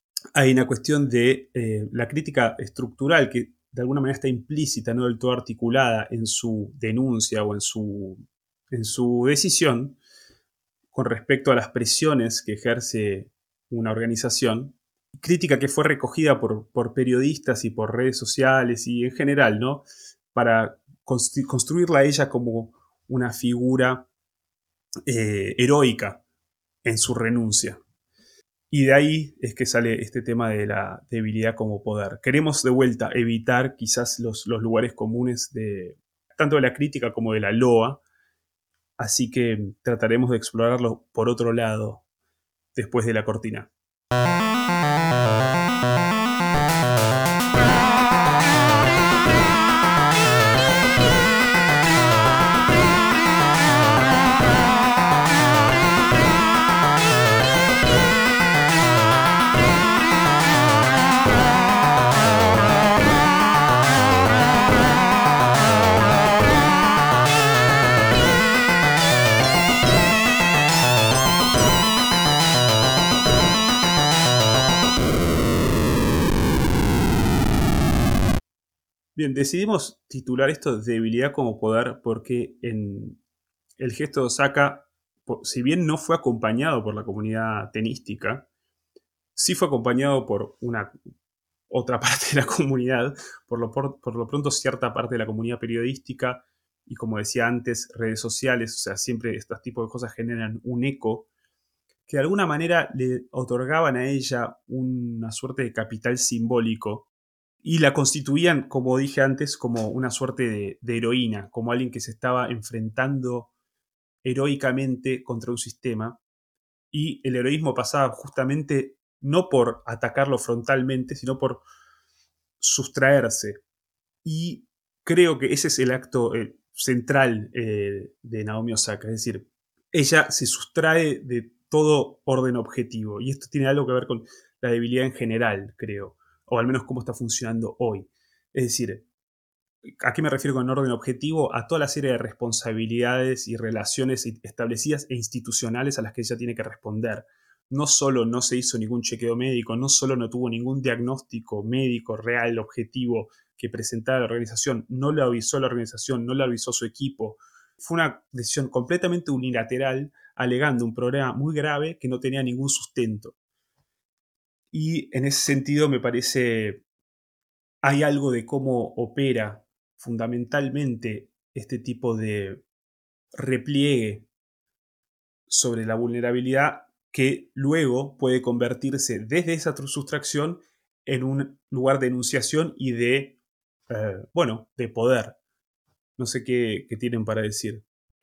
hay una cuestión de eh, la crítica estructural que de alguna manera está implícita, no del todo articulada en su denuncia o en su, en su decisión con respecto a las presiones que ejerce una organización crítica que fue recogida por, periodistas y por redes sociales y en general, ¿no? Para construirla a ella como una figura eh, heroica en su renuncia. Y de ahí es que sale este tema de la debilidad como poder. Queremos de vuelta evitar quizás los, los lugares comunes de tanto de la crítica como de la loa, así que trataremos de explorarlo por otro lado después de la cortina. Música Bien, decidimos titular esto debilidad como poder porque en el gesto de Osaka, si bien no fue acompañado por la comunidad tenística, sí fue acompañado por una otra parte de la comunidad, por lo, por lo pronto cierta parte de la comunidad periodística y como decía antes, redes sociales, o sea, siempre estos tipos de cosas generan un eco que de alguna manera le otorgaban a ella una suerte de capital simbólico y la constituían, como dije antes, como una suerte de, heroína, como alguien que se estaba enfrentando heroicamente contra un sistema. Y el heroísmo pasaba justamente no por atacarlo frontalmente, sino por sustraerse. Y creo que ese es el acto central eh, de Naomi Osaka, es decir, ella se sustrae de todo orden objetivo. Y esto tiene algo que ver con la debilidad en general, creo o al menos cómo está funcionando hoy. Es decir, ¿a qué me refiero con orden objetivo? A toda la serie de responsabilidades y relaciones establecidas e institucionales a las que ella tiene que responder. No solo no se hizo ningún chequeo médico, no solo no tuvo ningún diagnóstico médico real, objetivo que presentara la organización, no le avisó la organización, no le avisó su equipo, fue una decisión completamente unilateral, alegando un problema muy grave que no tenía ningún sustento. Y en ese sentido me parece, hay algo de cómo opera fundamentalmente este tipo de repliegue sobre la vulnerabilidad que luego puede convertirse desde esa sustracción en un lugar de enunciación y de, eh, bueno, de poder. No sé qué, tienen para decir.